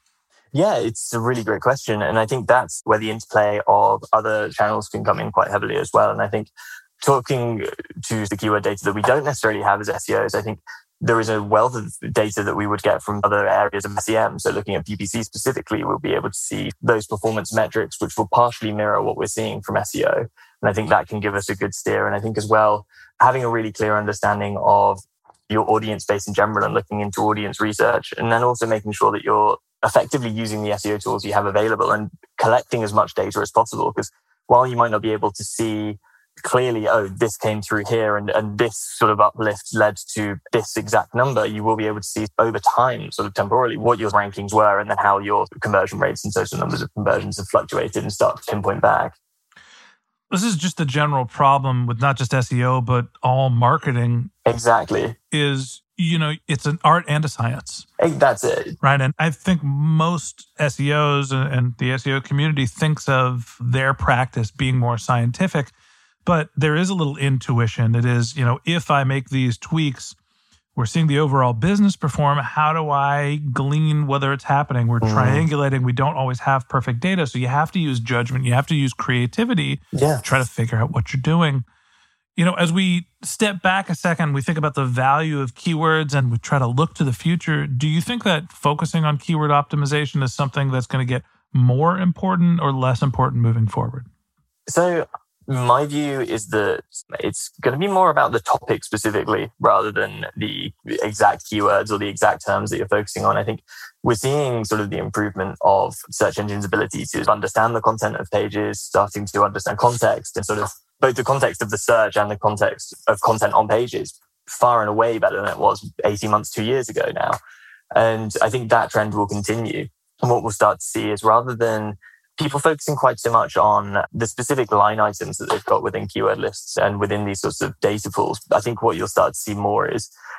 Yeah, it's a really great question. And I think that's where the interplay of other channels can come in quite heavily as well. And I think talking to the keyword data that we don't necessarily have as SEOs, I think there is a wealth of data that we would get from other areas of SEM. So looking at PPC specifically, we'll be able to see those performance metrics, which will partially mirror what we're seeing from SEO. And I think that can give us a good steer. And I think as well, having a really clear understanding of your audience base in general and looking into audience research, and then also making sure that you're effectively using the SEO tools you have available and collecting as much data as possible. Because while you might not be able to see clearly, oh, this came through here and, and this sort of uplift led to this exact number, you will be able to see over time, sort of temporally, what your rankings were and then how your conversion rates and total numbers of conversions have fluctuated and start to pinpoint back. This is just the general problem with not just SEO, but all marketing. Exactly. Is, you know, it's an art and a science. That's it. Right. And I think most SEOs and the SEO community thinks of their practice being more scientific, but there is a little intuition. It is, you know, if I make these tweaks, we're seeing the overall business perform. How do I glean whether it's happening? We're mm. triangulating. We don't always have perfect data. So you have to use judgment. You have to use creativity yeah. to try to figure out what you're doing. You know, as we step back a second, we think about the value of keywords and we try to look to the future. Do you think that focusing on keyword optimization is something that's going to get more important or less important moving forward? So my view is that it's going to be more about the topic specifically rather than the exact keywords or the exact terms that you're focusing on. I think we're seeing sort of the improvement of search engines' ability to understand the content of pages, starting to understand context and sort of both the context of the search and the context of content on pages far and away better than it was 18 months, two years ago now. And I think that trend will continue. And what we'll start to see is rather than people focusing quite so much on the specific line items that they've got within keyword lists and within these sorts of data pools. I think what you'll start to see more is